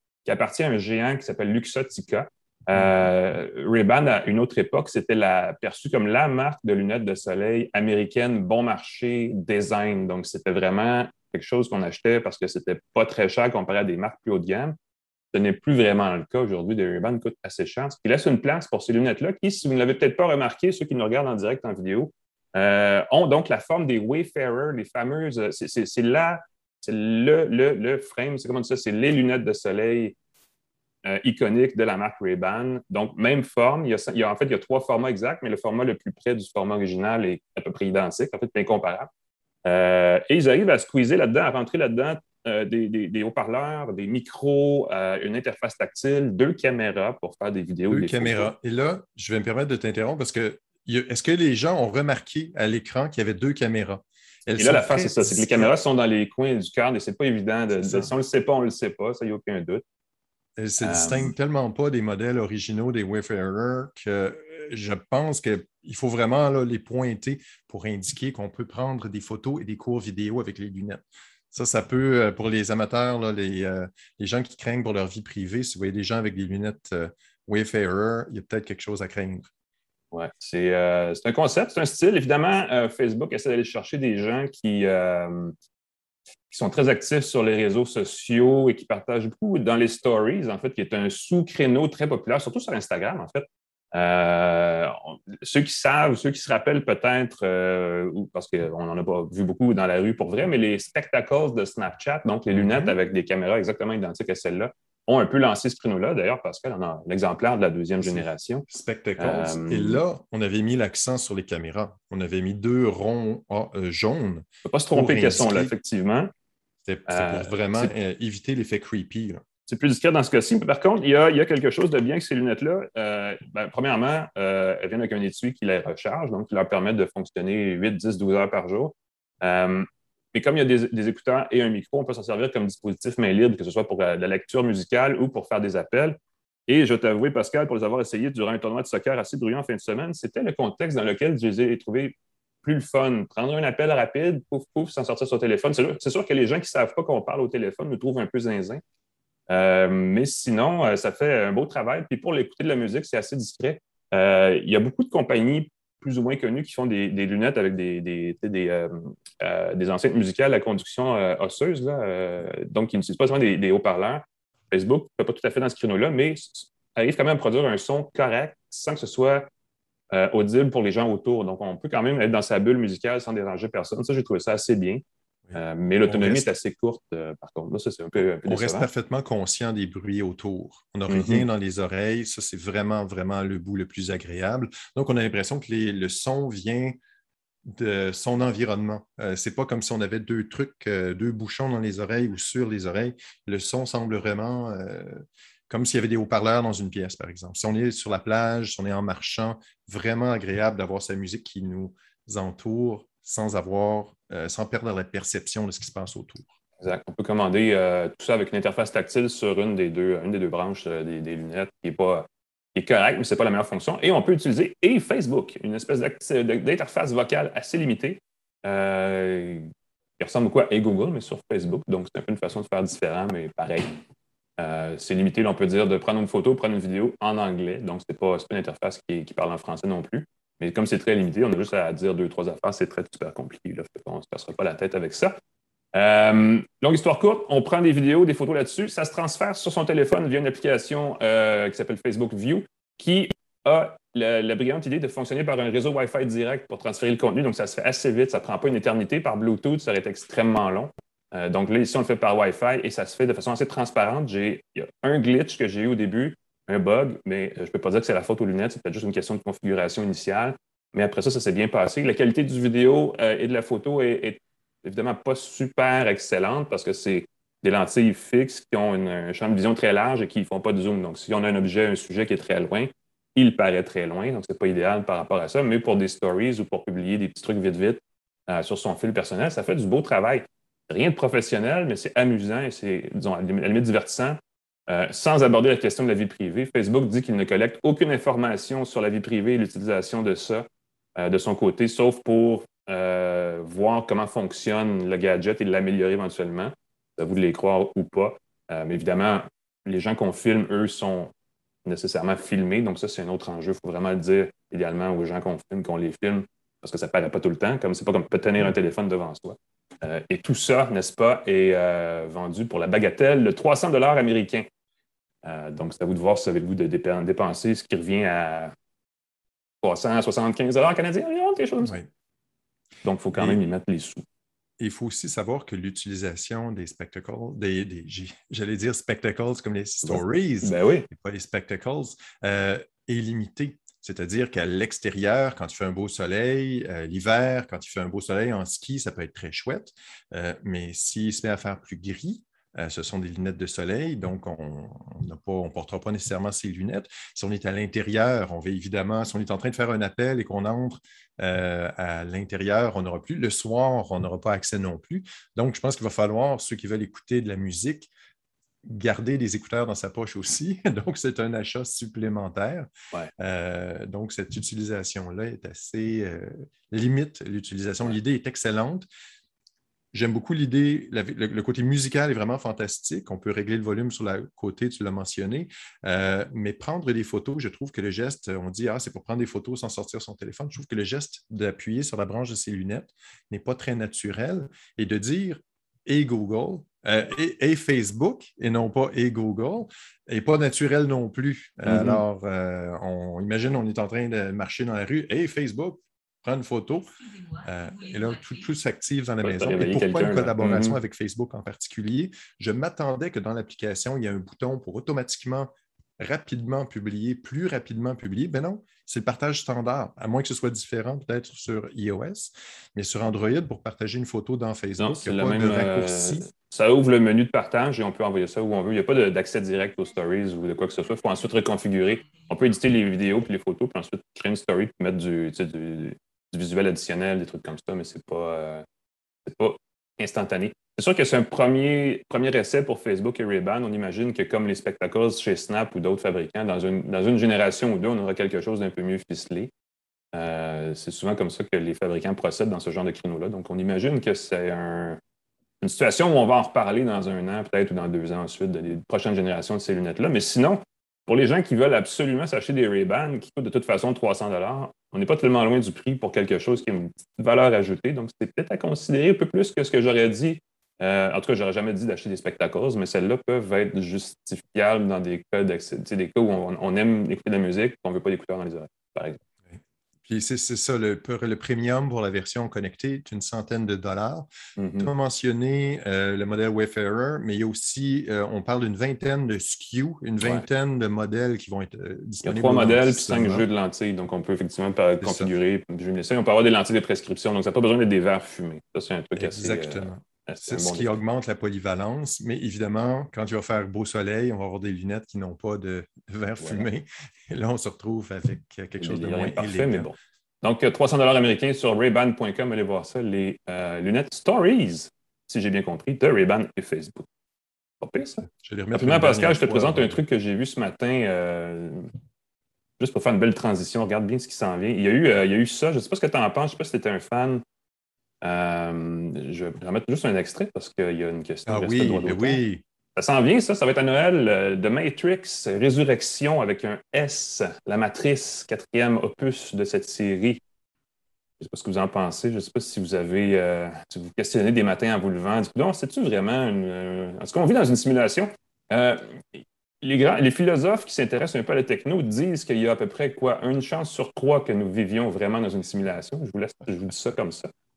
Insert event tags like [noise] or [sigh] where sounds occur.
qui appartient à un géant qui s'appelle Luxottica. Euh, Ray-Ban, à une autre époque, c'était perçu comme la marque de lunettes de soleil américaine, bon marché, design. Donc, c'était vraiment quelque chose qu'on achetait parce que c'était pas très cher comparé à des marques plus haut de gamme. Ce n'est plus vraiment le cas aujourd'hui. Des Ray-Ban coûtent assez cher. Ce qui laisse une place pour ces lunettes-là qui, si vous ne l'avez peut-être pas remarqué, ceux qui nous regardent en direct en vidéo, euh, ont donc la forme des Wayfarer, les fameuses. euh, c'est- C'est c'est le, le, le frame, c'est comment ça? C'est les lunettes de soleil euh, iconiques de la marque Ray-Ban. Donc, même forme. Il y, a, en fait, il y a trois formats exacts, mais le format le plus près du format original est à peu près identique, en fait, incomparable. Et ils arrivent à squeezer là-dedans, à rentrer là-dedans euh, des, des- des haut-parleurs, des micros, euh, une interface tactile, deux caméras pour faire des vidéos. Deux des caméras. Et là, je vais me permettre de t'interrompre parce que est-ce que les gens ont remarqué à l'écran qu'il y avait deux caméras? et là, la face, c'est ça. C'est que les caméras sont dans les coins du cadre et c'est pas évident. De, si on ne le sait pas, on ne le sait pas. Ça, il n'y a aucun doute. Elles ne se distinguent tellement pas des modèles originaux des Wayfarer que je pense qu'il faut vraiment les pointer pour indiquer qu'on peut prendre des photos et des cours vidéo avec les lunettes. Ça, ça peut, euh, pour les amateurs, euh, les, gens qui craignent pour leur vie privée, si vous voyez des gens avec des lunettes euh, Wayfarer, il y a peut-être quelque chose à craindre. Oui, c'est un concept, c'est un style. Évidemment, Facebook essaie d'aller chercher des gens qui, qui sont très actifs sur les réseaux sociaux et qui partagent beaucoup dans les stories, en fait, qui est un sous-créneau très populaire, surtout sur Instagram, en fait. Euh, ceux qui savent, ceux qui se rappellent peut-être, euh, parce qu'on n'en a pas vu beaucoup dans la rue pour vrai, mais les spectacles de Snapchat, donc les lunettes mm-hmm. avec des caméras exactement identiques à celles-là, ont un peu lancé ce créneau-là. D'ailleurs, Pascal en a l'exemplaire de la deuxième génération. Spectacles. Euh, et là, on avait mis l'accent sur les caméras. On avait mis deux ronds ah, jaunes. On ne peut pas se tromper qu'elles sont là, effectivement. C'est pour vraiment éviter l'effet creepy. C'est plus discret dans ce cas-ci. Par contre, il y, a, quelque chose de bien avec ces lunettes-là. Euh, ben, premièrement, euh, elles viennent avec un étui qui les recharge, donc qui leur permet de fonctionner 8, 10, 12 heures par jour. Euh, et comme il y a des, écouteurs et un micro, on peut s'en servir comme dispositif main libre, que ce soit pour la, lecture musicale ou pour faire des appels. Et je t'avoue, Pascal, pour les avoir essayés durant un tournoi de soccer assez bruyant en fin de semaine, c'était le contexte dans lequel je les ai trouvés plus le fun. Prendre un appel rapide, pouf, pouf, s'en sortir sur le téléphone. C'est sûr, que les gens qui ne savent pas qu'on parle au téléphone nous trouvent un peu zinzin. Euh, mais sinon, euh, ça fait un beau travail. Puis pour l'écouter de la musique, c'est assez discret. Euh, il y a beaucoup de compagnies plus ou moins connues qui font des, lunettes avec des, des, des, enceintes musicales à conduction osseuse, donc qui n'utilisent pas seulement des, haut-parleurs. Facebook ne pas tout à fait dans ce créneau-là, mais arrive quand même à produire un son correct sans que ce soit audible pour les gens autour. Donc, on peut quand même être dans sa bulle musicale sans déranger personne. Ça, j'ai trouvé ça assez bien. Euh, mais l'autonomie est assez courte, euh, par contre. Là, ça, c'est un peu, On reste parfaitement conscient des bruits autour. On n'a rien mm-hmm. dans les oreilles. Ça, c'est vraiment, vraiment le bout le plus agréable. Donc, on a l'impression que le son vient de son environnement. Euh, c'est pas comme si on avait deux trucs, deux bouchons dans les oreilles ou sur les oreilles. Le son semble vraiment comme s'il y avait des haut-parleurs dans une pièce, par exemple. Si on est sur la plage, si on est en marchant, vraiment agréable d'avoir sa musique qui nous entoure sans avoir, euh, sans perdre la perception de ce qui se passe autour. Exact. On peut commander euh, tout ça avec une interface tactile sur une des deux, branches euh, des, lunettes qui est, pas, qui est correcte, mais ce n'est pas la meilleure fonction. Et on peut utiliser et Facebook, une espèce d'interface vocale assez limitée qui ressemble beaucoup à Google, mais sur Facebook. Donc, c'est un peu une façon de faire différent, mais pareil. c'est limité, on peut dire, de prendre une photo, prendre une vidéo en anglais. Donc, ce n'est pas, une interface qui, parle en français non plus. Mais comme c'est très limité, on a juste à dire deux, trois affaires, c'est très super compliqué. On ne se passera pas la tête avec ça. Euh, longue histoire courte, on prend des vidéos, des photos là-dessus, ça se transfère sur son téléphone via une application euh, qui s'appelle Facebook View, qui a la, brillante idée de fonctionner par un réseau Wi-Fi direct pour transférer le contenu. Donc, ça se fait assez vite, ça ne prend pas une éternité. Par Bluetooth, ça aurait été extrêmement long. Euh, donc là, ici, on le fait par Wi-Fi et ça se fait de façon assez transparente. Il y a un glitch que j'ai eu au début un bug, mais euh, je ne peux pas dire que c'est la faute aux lunettes, c'est peut-être juste une question de configuration initiale. Mais après ça, ça s'est bien passé. La qualité du vidéo euh, et de la photo est, évidemment pas super excellente parce que c'est des lentilles fixes qui ont un champ de vision très large et qui ne font pas de zoom. Donc, si on a un objet, un sujet qui est très loin, il paraît très loin. Donc, ce n'est pas idéal par rapport à ça. Mais pour des stories ou pour publier des petits trucs vite, vite euh, sur son fil personnel, ça fait du beau travail. Rien de professionnel, mais c'est amusant et c'est, disons, à la limite divertissant euh, sans aborder la question de la vie privée. Facebook dit qu'il ne collecte aucune information sur la vie privée et l'utilisation de ça euh, de son côté, sauf pour euh, voir comment fonctionne le gadget et l'améliorer éventuellement. Ça vous de les croire ou pas. mais évidemment, les gens qu'on filme, eux, sont nécessairement filmés. Donc, ça, c'est un autre enjeu. Il faut vraiment le dire idéalement aux gens qu'on filme, qu'on les filme, parce que ça ne paraît pas tout le temps, comme c'est pas comme tenir un téléphone devant soi. et tout ça, n'est-ce pas, est vendu pour la bagatelle de 300 dollars américains. Euh, donc, c'est à vous de voir si vous avez le goût de dépenser ce qui revient à 375 canadiens quelque chose comme ça. Donc, il faut quand même y mettre les sous. Il faut aussi savoir que l'utilisation des spectacles, des, j'allais dire spectacles comme les stories, ben oui. pas les spectacles, euh, est limitée. C'est-à-dire qu'à l'extérieur, quand il fait un beau soleil, euh, l'hiver, quand il fait un beau soleil en ski, ça peut être très chouette. mais s'il se met à faire plus gris, euh, ce sont des lunettes de soleil, donc on ne portera pas nécessairement ces lunettes. Si on est à l'intérieur, on va évidemment, si on est en train de faire un appel et qu'on entre euh, à l'intérieur, on n'aura plus. Le soir, on n'aura pas accès non plus. Donc, je pense qu'il va falloir, ceux qui veulent écouter de la musique, garder des écouteurs dans sa poche aussi. [laughs] donc, c'est un achat supplémentaire. Euh, donc, cette utilisation-là est assez limite l'utilisation. L'idée est excellente. J'aime beaucoup l'idée, le, côté musical est vraiment fantastique. On peut régler le volume sur le côté, tu l'as mentionné. Euh, mais prendre des photos, je trouve que le geste, on dit, ah, c'est pour prendre des photos sans sortir son téléphone. Je trouve que le geste d'appuyer sur la branche de ses lunettes n'est pas très naturel. Et de dire, et Google, euh, et, Facebook, et non pas et Google, et pas naturel non plus. Mm-hmm. Alors, euh, on imagine, on est en train de marcher dans la rue, et Facebook, prends une photo. Euh, et là, tout, s'active dans la maison. Et pourquoi une collaboration mm-hmm. avec Facebook en particulier? Je m'attendais que dans l'application, il y ait un bouton pour automatiquement, rapidement publier, plus rapidement publier. Ben non, c'est le partage standard, à moins que ce soit différent peut-être sur iOS, mais sur Android, pour partager une photo dans Facebook, il n'y a pas de euh, raccourci. ça ouvre le menu de partage et on peut envoyer ça où on veut. Il n'y a pas d'accès direct aux stories ou de quoi que ce soit. Il faut ensuite reconfigurer. On peut éditer les vidéos puis les photos, puis ensuite créer une story puis mettre du, du, du visuel additionnel, des trucs comme ça, mais c'est pas, euh, pas instantané. C'est sûr que c'est un premier, premier essai pour Facebook et Ray-Ban. On imagine que comme les spectacles chez Snap ou d'autres fabricants, dans une, dans une génération ou deux, on aura quelque chose d'un peu mieux ficelé. Euh, c'est souvent comme ça que les fabricants procèdent dans ce genre de créneau-là. Donc, on imagine que c'est une situation où on va en reparler dans un an, peut-être, ou dans deux ans ensuite, des prochaines générations de ces lunettes-là. Mais sinon, pour les gens qui veulent absolument s'acheter des Ray-Ban qui coûtent de toute façon 300 on n'est pas tellement loin du prix pour quelque chose qui a une petite valeur ajoutée. Donc, c'est peut-être à considérer un peu plus que ce que j'aurais dit. Euh, en tout cas, j'aurais jamais dit d'acheter des spectacles, mais celles-là peuvent être justifiables dans des cas, des cas où on, aime écouter de la musique qu'on ne veut pas d'écouteurs dans les oreilles, par exemple c'est ça, le, le, premium pour la version connectée est une centaine de dollars. Mm-hmm. Tu as mentionné euh, le modèle Wayfarer, mais il y a aussi, euh, on parle d'une vingtaine de SKU, une vingtaine de modèles qui vont être disponibles. Il y a trois modèles puis cinq jeux de lentilles, donc on peut effectivement configurer. Ça. On peut avoir des lentilles de prescription, donc ça n'a pas besoin d'être des verres fumés. Ça, c'est un truc assez. Euh, Exactement. C'est ce qui augmente la polyvalence, mais évidemment, quand il va faire beau soleil, on va avoir des lunettes qui n'ont pas de [laughs] verre fumé. Et là, on se retrouve avec quelque chose de moins parfait, mais bon. Donc, 300 dollars américains sur rayban.com, allez voir ça. Les euh, lunettes Stories, si j'ai bien compris, de Rayban et Facebook. Pas pire, ça. Je vais les Pascal, je te présente un truc que j'ai vu ce matin, euh, juste pour faire une belle transition. Regarde bien ce qui s'en vient. Il y, a eu, euh, il y a eu ça, je ne sais pas ce que tu en penses, je ne sais pas si tu étais un fan euh, je vais remettre juste un extrait parce qu'il y a une question. Ah oui, oui. Ça s'en vient, ça. Ça va être à Noël de Matrix Résurrection avec un S, la matrice, quatrième opus de cette série. Je ne sais pas ce que vous en pensez. Je ne sais pas si vous avez euh, si vous questionnez des matins en vous levant. Non, c'est-tu vraiment une. Euh, est-ce qu'on vit dans une simulation? les, les, philosophes qui s'intéressent un peu à la techno disent qu'il y a à peu près quoi, une chance sur trois que nous vivions vraiment dans une simulation. Je vous laisse, je vous dis ça comme ça.